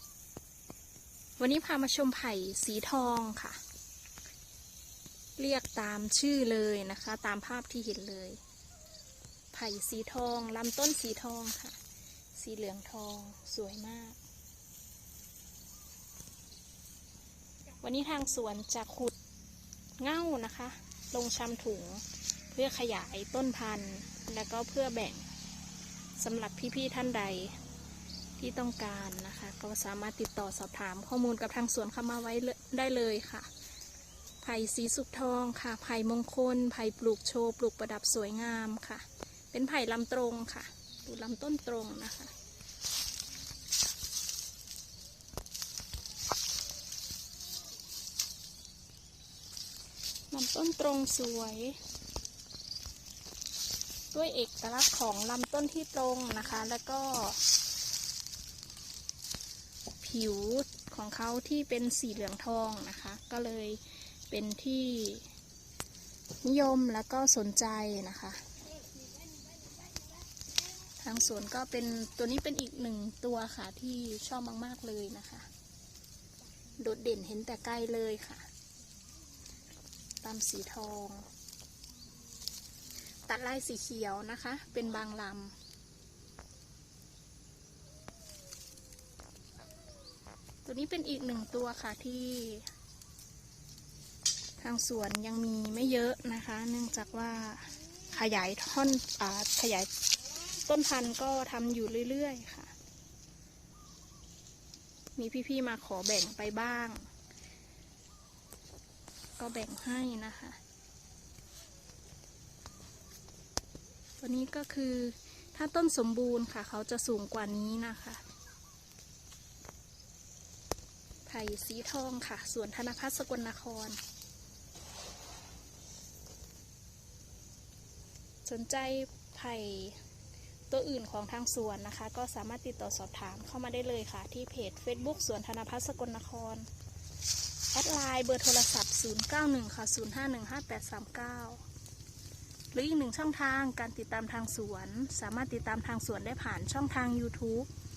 วันนี้พามาชมไผ่สีทองค่ะ เรียกตามชื่อเลยนะคะ ตามภาพที่เห็นเลย ไผ่สีทองลำต้นสีทองค่ะ สีเหลืองทองสวยมาก วันนี้ทางสวนจะขุดเง่านะคะ ลงชำถุงเพื่อขยายต้นพันธุ์ แล้วก็เพื่อแบ่ง สำหรับพี่ๆท่านใดที่ต้องการนะคะ ก็สามารถติดต่อสอบถามข้อมูลกับทางสวนเข้ามาไว้ได้เลยค่ะไผ่สีสุกทองค่ะไผ่มงคลไผ่ปลูกโชว์ปลูกประดับสวยงามค่ะ เป็นไผ่ลำตรงค่ะดูลำต้นตรงนะคะลำต้นตรงสวย ด้วยเอกลักษณ์ของลำต้นที่ตรงนะคะ แล้วก็ ผิวของเขาที่เป็นสีเหลืองทองนะคะ ก็เลยเป็นที่นิยมแล้วก็สนใจนะคะ ทางสวนก็เป็นตัวนี้เป็นอีกหนึ่งตัวค่ะที่ชอบมาก ๆ เลยนะคะ โดดเด่นเห็นแต่ใกล้เลยค่ะ ตามสีทอง ตัดลายสีเขียวนะคะ เป็นบางลำตัวนี้เป็นอีกหนึ่งตัวค่ะที่ ทางสวนยังมีไม่เยอะนะคะ เนื่องจากว่าขยายท่อนอขยายต้นพันธุ์ก็ทำอยู่เรื่อยๆค่ะ มีพี่ๆมาขอแบ่งไปบ้าง ก็แบ่งให้นะคะ ตัวนี้ก็คือถ้าต้นสมบูรณ์ค่ะ เขาจะสูงกว่านี้นะคะไผ่สีทองค่ะสวนธนพัฒน์สกลนคร สนใจไผ่ตัวอื่นของทางสวนนะคะ ก็สามารถติดต่อสอบถามเข้ามาได้เลยค่ะ ที่เพจ Facebook สวนธนพัฒน์สกลนคร แอดไลน์เบอร์โทรศัพท์ 091 ค่ะ 0515839 หรืออีกหนึ่งช่องทางการติดตามทางสวน สามารถติดตามทางสวนได้ผ่านช่องทาง YouTube